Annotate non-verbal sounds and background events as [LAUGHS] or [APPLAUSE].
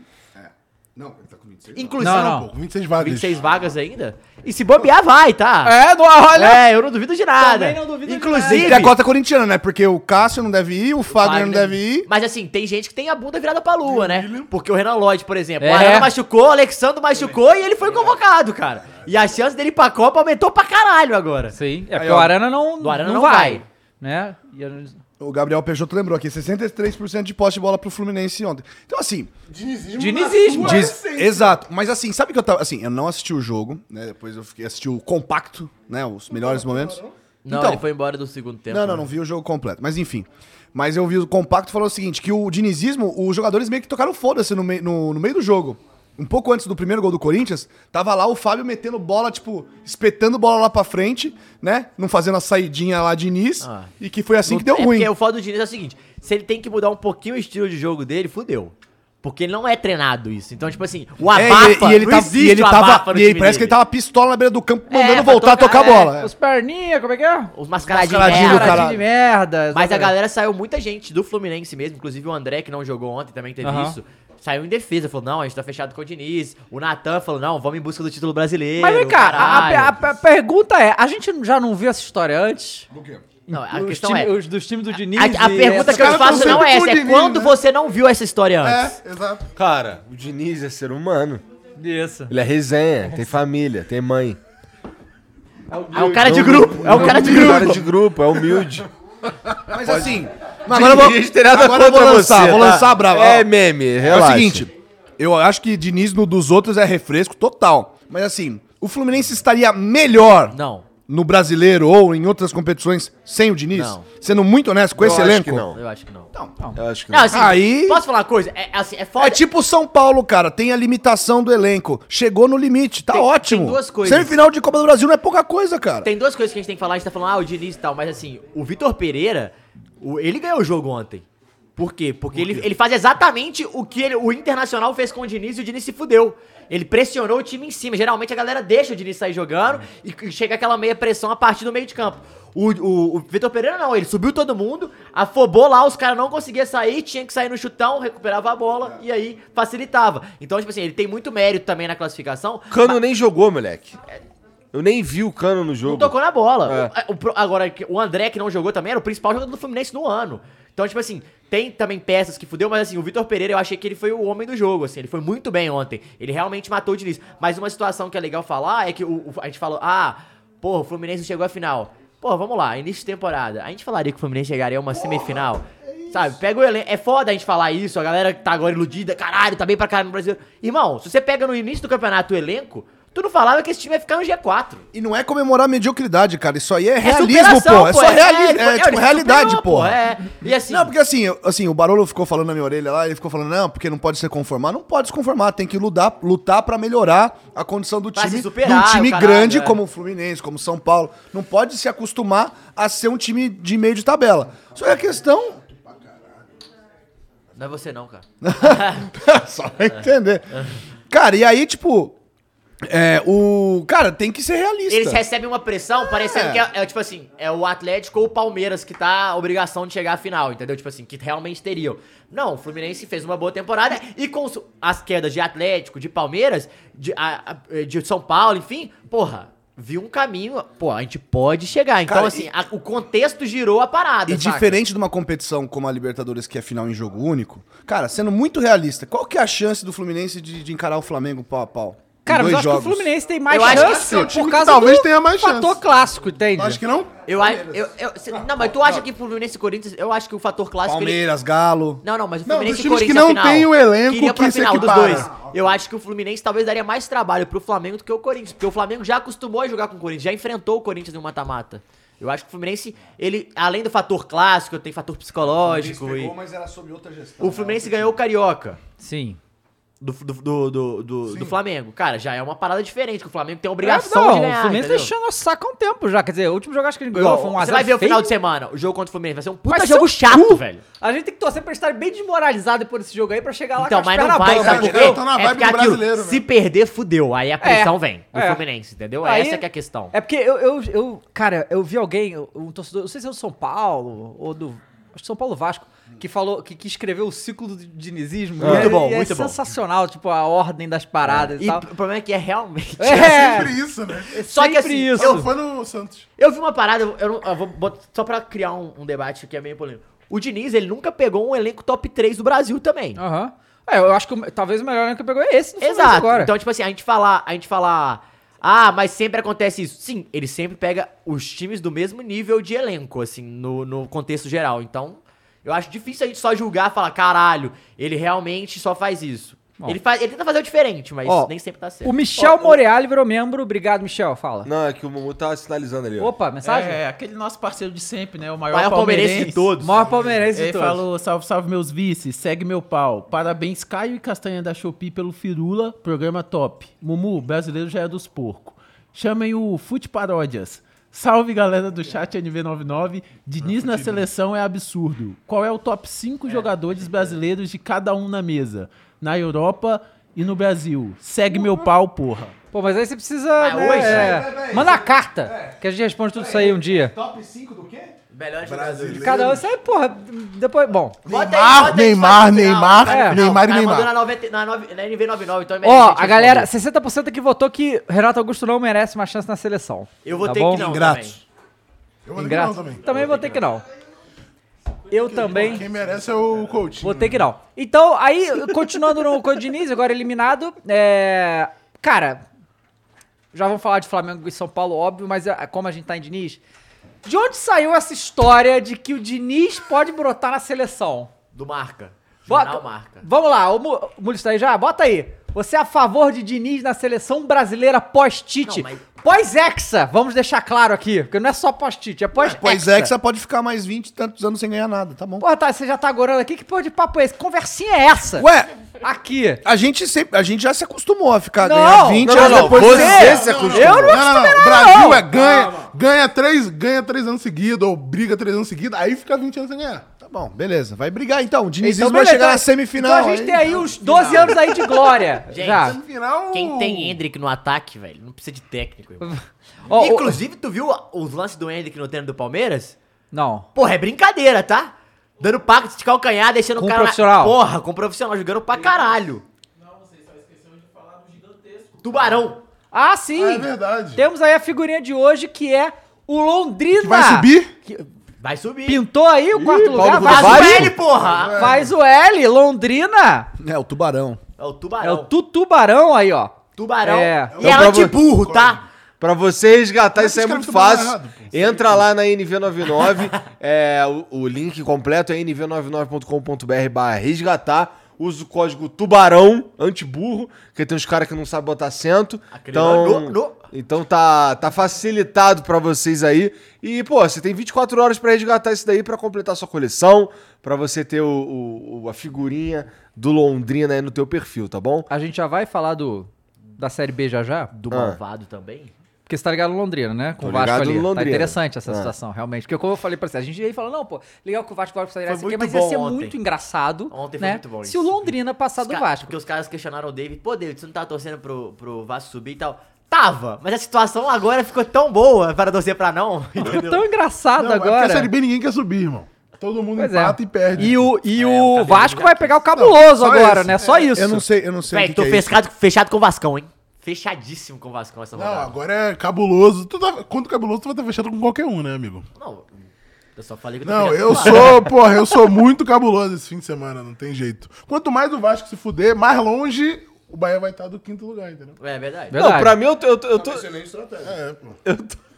Não, ele tá com 26. Inclusive, Não, tá não. Pô, com 26 vagas. 26 vagas ainda. E se bobear, vai, tá? É, não, olha... É, eu não duvido de nada. Também não duvido de Inclusive, E a cota corintiana, né? Porque o Cássio não deve ir, o Fagner não deve ir. Mas assim, tem gente que tem a bunda virada pra lua, né? Porque o Renan Lloyd, por exemplo, o É. Arana machucou, o Alexandre machucou e ele foi convocado, cara. E a chance dele ir pra Copa aumentou pra caralho agora. Sim, é Aí, porque ó. o Arana não, Do Arana não, não vai. vai. Né? E eu não- O Gabriel Peixoto lembrou aqui, 63% de posse de bola pro Fluminense ontem. Então, assim, é Dinizismo. Dinizismo. na sua Diz- essência. exato. Mas assim, sabe que eu tava. Assim, eu não assisti o jogo, né? Depois eu fiquei assisti o compacto, né? Os melhores momentos. Não, Então- ele foi embora do segundo tempo. Não, não, não vi o jogo completo. Mas enfim. Mas eu vi o compacto falou o seguinte: que o dinizismo, os jogadores meio que tocaram foda-se no, mei- no- no meio do jogo. Um pouco antes do primeiro gol do Corinthians, tava lá o Fábio metendo bola, tipo, espetando bola lá pra frente, né? Não fazendo a saidinha lá de Diniz. Ah. E que foi assim Não- que deu é ruim. Porque o foda do Diniz é o seguinte: se ele tem que mudar um pouquinho o estilo de jogo dele, fudeu. Porque ele não é treinado isso. Então, tipo assim, o É, abafa, e, e ele não tava, existe e ele o abafa tava, no e ele- time parece que dele. ele tava pistola na beira do É. campo, mandando pra voltar tocar, a tocar a é, bola. Os perninha, como é que é? Os mascaradinhos. mascaradinhos, é, do caralho. de merda. Mas a exatamente. galera saiu, muita gente do Fluminense mesmo, inclusive o André, que não jogou ontem, também teve Aham. isso. Saiu em defesa, falou: não, a gente tá fechado com o Diniz. O Natan falou: não, vamos em busca do título brasileiro. Mas vem cá, a- caralho." a, a- a pergunta é: a gente já não viu essa história antes? Não, a Os questão time- é. os dos times do Diniz. A, a e pergunta essa- que eu caras tão faço não sempre é com essa, o é Diniz, quando né? você não viu essa história antes? É, exato. Cara, o Diniz é ser humano. Isso. Ele é resenha, tem família, tem mãe. É, um cara de grupo, é um cara de grupo. de grupo, é humilde. Mas Pode. assim. Mas Agora eu vou- agora eu vou lançar, vou lançar a brava. É Ó, meme, é relaxa. o É o seguinte, seguinte, eu acho que Diniz no dos outros é refresco total. Mas assim, o Fluminense estaria melhor no brasileiro ou em outras competições sem o Diniz? Não. Sendo muito honesto com Eu esse acho elenco? que não. Eu acho que não. Não, não. Eu acho Não, assim, Aí- posso falar uma coisa? É, assim, é foda. É tipo o São Paulo, cara. Tem a limitação do elenco. Chegou no limite, tá ótimo. tem duas coisas. Semifinal de Copa do Brasil não é pouca coisa, cara. Tem duas coisas que a gente tem que falar, a gente tá falando, ah, o Diniz e tal, mas assim, o Vitor Pereira, o- ele ganhou o jogo ontem. Por quê? Porque ele, ele faz exatamente o que ele- o Internacional fez com o Diniz e o Diniz se fudeu. Ele pressionou o time em cima. Geralmente a galera deixa o Diniz sair jogando e c- chega aquela meia pressão a partir do meio de campo. O, o- o Vitor Pereira não, ele subiu todo mundo, afobou lá, os caras não conseguiam sair, tinha que sair no chutão, recuperava a bola e aí facilitava. Então, tipo assim, ele tem muito mérito também na classificação. Cano nem jogou, moleque. Eu nem vi o Cano no jogo. Não tocou na bola. O- o pro- agora, o André, que não jogou também, era o principal jogador do Fluminense no ano. Então, tipo assim, tem também peças que fudeu, mas assim, o Vitor Pereira, eu achei que ele foi o homem do jogo, assim, ele foi muito bem ontem. Ele realmente matou o Diniz. Mas uma situação que é legal falar é que o, o- a gente falou, ah, porra, o Fluminense chegou à final. Pô, vamos lá, início de temporada. A gente falaria que o Fluminense chegaria a uma semifinal? Sabe, pega o elenco. É foda a gente falar isso, a galera que tá agora iludida, caralho, tá bem pra caralho no Brasil. Irmão, se você pega no início do campeonato o elenco, tu não falava que esse time ia ficar no G4. E não é comemorar a mediocridade, cara. Isso aí é, É realismo, superação, pô. É pô. só É, reali- ele foi- é, é, tipo, ele realidade, superou, pô. pô, é. E assim- Não, porque assim, eu- assim, o Barolo ficou falando na minha orelha lá, ele ficou falando, não, porque não pode se conformar. Não pode se conformar, tem que lutar, lutar pra melhorar a condição do Pra time. se superar, de um time o caralho, grande é. como o Fluminense, como o São Paulo. Não pode se acostumar a ser um time de meio de tabela. Só que a questão Não é você não, cara. Só pra entender. Cara, e aí, tipo. É, o. Cara, tem que ser [LAUGHS] realista. Eles recebem uma pressão parecendo que é, é, tipo assim, é o Atlético ou o Palmeiras que tá a obrigação de chegar à final, entendeu? Tipo assim, que realmente teriam. Não, o Fluminense fez uma boa temporada e com su- as quedas de Atlético, de Palmeiras, de, a- a- de São Paulo, enfim, porra, viu um caminho, pô, a gente pode chegar. Então, Cara, assim, a- o contexto girou a parada. E saca? diferente de uma competição como a Libertadores, que é final em jogo único, cara, sendo muito realista, qual que é a chance do Fluminense de, de encarar o Flamengo pau a pau? Em Cara, mas eu dois acho jogos. que o Fluminense tem mais Eu acho que chance esse é o time por que causa talvez do tenha mais fator chance. clássico, entende? Acho que não. Eu, acho- eu, eu, cê- Ah, não, mas tu acha que Fluminense e Corinthians, eu acho que o fator clássico... ele- Palmeiras, Galo. Não, não, mas o Não, Fluminense dos e times que Corinthians, não afinal, tem o elenco queria pra que se final dos equipara. dois. Eu acho que o Fluminense talvez daria mais trabalho pro Flamengo do que o Corinthians, porque o Flamengo já acostumou a jogar com o Corinthians, já enfrentou o Corinthians no mata-mata. Eu acho que o Fluminense, ele, além do fator clássico, tem fator psicológico. O Fluminense pegou, e... mas era sob outra gestão, O Fluminense ganhou o Carioca. Sim. Do, do, do, do, do- do Flamengo. Cara, já é uma parada diferente, que o Flamengo tem É, a obrigação não, de ganhar. O Fluminense entendeu? deixou nosso saco há um tempo já. Quer dizer, o último jogo acho que a gente ganhou foi um Você azar vai ver o feio. final de semana, o jogo contra o Fluminense. Vai ser um puta Vai ser jogo um chato, cu. velho. A gente tem que torcer pra estar bem desmoralizado por esse jogo aí pra chegar lá Então, com as mas pernas não vai, bambas, sabe por quê? entendeu? É porque aquilo, se perder, fudeu. Aí a pressão vem do é. Fluminense, entendeu? Aí- Essa que é a questão. É porque eu, eu, eu- cara, eu vi alguém, um torcedor, não sei se é do São Paulo ou do. Acho que São Paulo Vasco, que falou, que, que escreveu o ciclo do dinizismo. Muito E é- bom, e é muito bom. sensacional, tipo, a ordem das paradas e, E tal. o problema é que é realmente. É, É sempre isso, né? [LAUGHS] é Só que assim, Sempre isso. Eu, Foi no Santos. eu vi uma parada, eu, não- eu vou botar, só pra criar um, um debate que é meio polêmico. O Diniz, ele nunca pegou um elenco top 3 do Brasil também. Aham. É, eu acho que o- talvez o melhor elenco que pegou é esse do Fluminense Exato. agora. Então, tipo assim, a gente falar, a gente falar, ah, mas sempre acontece isso. Sim, ele sempre pega os times do mesmo nível de elenco, assim, no, no contexto geral. Então, eu acho difícil a gente só julgar e falar, caralho, ele realmente só faz isso. Bom. Ele, faz, ele tenta fazer o diferente, mas Ó, nem sempre tá certo. O Michel Moreali virou membro. Obrigado, Michel. Fala. Não, é que o Mumu tá sinalizando ali. ó. Opa, mensagem? É, aquele nosso parceiro de sempre, né? O maior, Maior palmeirense palmeirense, de todos. Maior palmeirense de Ele todos. falou, salve, salve meus vices, segue meu pau. Parabéns, Caio e Castanha da Shopee pelo Firula, programa top. Mumu, brasileiro já é dos porcos. Chamem o Fute Paródias. Salve, galera do chat NV99. Diniz na seleção é absurdo. Qual é o top 5 jogadores brasileiros de cada um na mesa? Na Europa e no Brasil. Segue meu pau, porra. Pô, mas aí você precisa. né, hoje? é, Vai, vai, vai. Manda a carta. Que a gente responde tudo isso aí um dia. Top 5 do quê? Melhor De cada um, isso aí, porra, depois. Bom. Neymar, Neymar, Neymar, É. Neymar e Cara, mandou Neymar. na, 90 na, 9 na NV99, então é melhor Ó, gente a galera, responder. 60% aqui votou que Renato Augusto não merece uma chance na seleção. Eu vou Tá ter bom? que não Ingratos. Eu Ingrato. vou ter que não também. Também vou ter que não. Eu também. Quem merece é o coach. Vou ter que não. Então, aí, continuando no Codiniz, agora eliminado, é... Cara, já vamos falar de Flamengo e São Paulo, óbvio, mas ah, como a é, gente tá em Diniz, De onde saiu essa história de que o Diniz pode brotar na seleção? Do Marca. Bota, marca. Vamos lá, o Mu- o Mulis tá aí já? Bota aí. Você é a favor de Diniz na seleção brasileira pós-Tite? Pós-Hexa, vamos deixar claro aqui, porque não é só pós-Tite, é pós-Hexa. Pois é, que você pode ficar mais 20 e tantos anos sem ganhar nada, tá bom? Porra, tá, você já tá agorando aqui, que porra de papo é esse? Que conversinha é essa? Ué, aqui. Ah, A gente sempre, a gente já se acostumou a ficar Não, ganhar 20 não, anos não, não, depois você se acostumou. Eu não acostumei, Brasil não. é ganha, ganha, três, ganha três anos seguidos, ou briga três anos seguidos, aí fica 20 anos sem ganhar. Tá bom, beleza. Vai brigar então. O Dinizismo Então, vai beleza, chegar então- na semifinal. então a gente tem aí uns 12 anos aí de glória. Gente, já. quem É tem Hendrick no ataque, velho, não precisa de técnico, irmão. [LAUGHS] Ó, Inclusive, tu viu os lances do Hendrick no treino do Palmeiras? Não. Porra, é brincadeira, tá? Dando pacto de calcanhar, deixando Com o um cara. na- profissional? Porra, com um profissional, jogando pra caralho. Tubarão. Ah, sim. Ah, é verdade. Temos aí a figurinha de hoje que é o Londrina. vai subir? Vai subir. Pintou aí o quarto lugar. Paulo Vai- Faz o Vai- L, porra. Faz o L, Londrina. É, o Tubarão. É o É o Tubarão. Tutubarão aí, ó. Tubarão. É. E é antiburro, tá? Pra você resgatar, isso é Esses tá muito caras fácil. estão Entra lá na NV99. é, o, o link completo é nv99.com.br barra resgatar. Usa o código tubarão, antiburro, porque tem uns caras que não sabem botar acento. Então, no- no- então tá, tá facilitado pra vocês aí. E, pô, você tem 24 horas pra resgatar isso daí, pra completar sua coleção, pra você ter o, o- o- a figurinha do Londrina aí no teu perfil, tá bom? A gente já vai falar do da Série B já já? Do Malvado também. Porque você tá ligado no Londrina, né? Com Tô o Vasco ligado no ali. Tá Londrina. interessante essa É. situação, realmente. Porque como eu falei pra você, a gente aí falou, não, pô, legal que o Vasco vai pra sair Foi assim, aqui, muito mas ia bom ser ontem. muito engraçado. Ontem foi né? muito bom Se isso. o Londrina passar do Ca- Vasco. Porque os caras questionaram o David, pô, David, você não tá torcendo pro, pro Vasco subir e tal. Tava, mas a situação agora ficou tão boa para torcer pra não. [LAUGHS] entendeu? Tão engraçado Não, é porque um agora. a Série B ninguém quer subir, irmão. Todo mundo Pois é. empata e perde. E o, É, e tá o Vasco vai pegar o cabuloso Não, só agora, esse. né? Só isso. Eu não sei, eu não sei. Véi, tô é fechado, fechado com o Vascão, hein? Fechadíssimo com o Vascão essa Não, rodada. agora é cabuloso. Tu tá, quanto cabuloso, tu vai estar fechado com qualquer um, né, amigo? Não, eu só falei que tô Não, fechado eu com o Vasco. sou, porra, eu sou muito cabuloso esse fim de semana, não tem jeito. Quanto mais o Vasco se fuder, mais longe o Bahia vai estar do quinto lugar, entendeu? É verdade. Não, pra mim eu tô. Eu tô, eu Tá tô- É, pô.